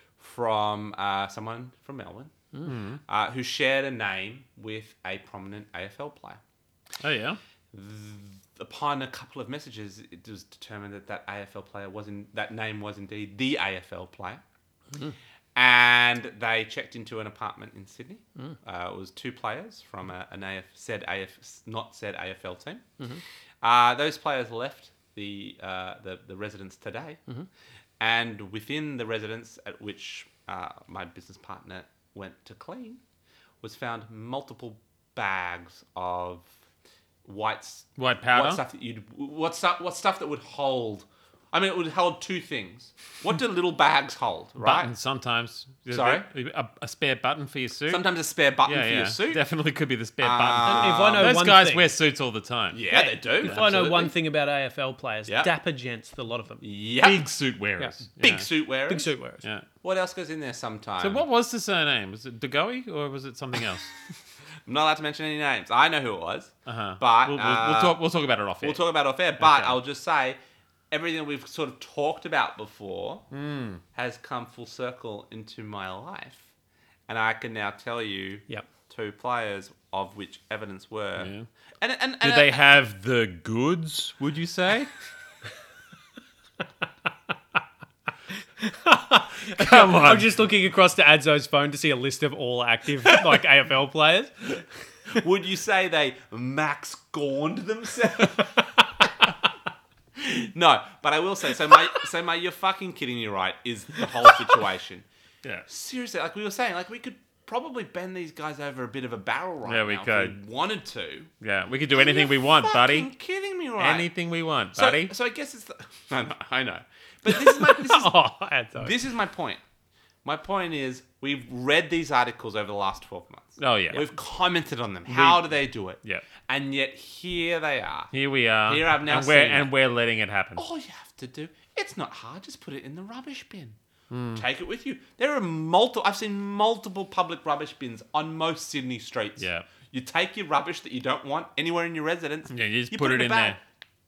from uh, someone from Melbourne uh, who shared a name with a prominent AFL player Oh yeah. upon a couple of messages, it was determined that that AFL player was in that name was indeed the AFL player, and they checked into an apartment in Sydney. Hmm. Uh, it was two players from a, an AF said AF not said AFL team. Mm-hmm. Uh, those players left the uh, the, the residence today, Mm-hmm. and within the residence at which uh, my business partner went to clean, was found multiple bags of white s- White powder? What stuff that you'd what stuff what stuff that would hold? I mean, it would hold two things. What do little bags hold? Right. Buttons sometimes. Sorry? A, a spare button for your suit. Sometimes a spare button yeah, for yeah. your suit. Definitely could be the spare Ah. button. If I know Those one guys thing- wear suits all the time. Yeah, they do. If I know absolutely. one thing about AFL players, Yeah. dapper gents, the lot of them, Yep. Big suit wearers. big Yeah. suit wearer. big suit wearers. Yeah. What else goes in there? Sometimes. So what was the surname? Was it Degoe or was it something else? I'm not allowed to mention any names. I know who it was. Uh-huh. But we'll, we'll, uh, we'll talk. We'll talk about it off. air. We'll talk about it off air, but Okay. I'll just say everything we've sort of talked about before Hmm. has come full circle into my life. And I can now tell you Yep. two players of which evidence were. Yeah. And, and, and Do they have the goods? Would you say? Come on. I'm just looking across to Adzo's phone to see a list of all active like AFL players. Would you say they max gorned themselves? no, but I will say so. My so my, you're fucking kidding me, right? Is the whole situation yeah. seriously like we were saying? Like we could probably bend these guys over a bit of a barrel right Yeah, we now if could. we wanted to. Yeah. We could do anything we want, Fucking buddy. kidding me, right? Anything we want, so, buddy. So I guess it's the. I know, I know. but this is my this is, Oh, Adzo. this is my point. My point is we've read these articles over the last twelve months. oh yeah. We've commented on them. How do they do it? Yeah. And yet here they are. Here we are. Here I've now and we're seen and it. Oh, we're letting it happen. All you have to do, it's not hard, just put it in the rubbish bin. Hmm. Take it with you. There are multiple, I've seen multiple public rubbish bins on most Sydney streets. Yeah. You take your rubbish that you don't want anywhere in your residence. Yeah, you just put, it a in bag. there.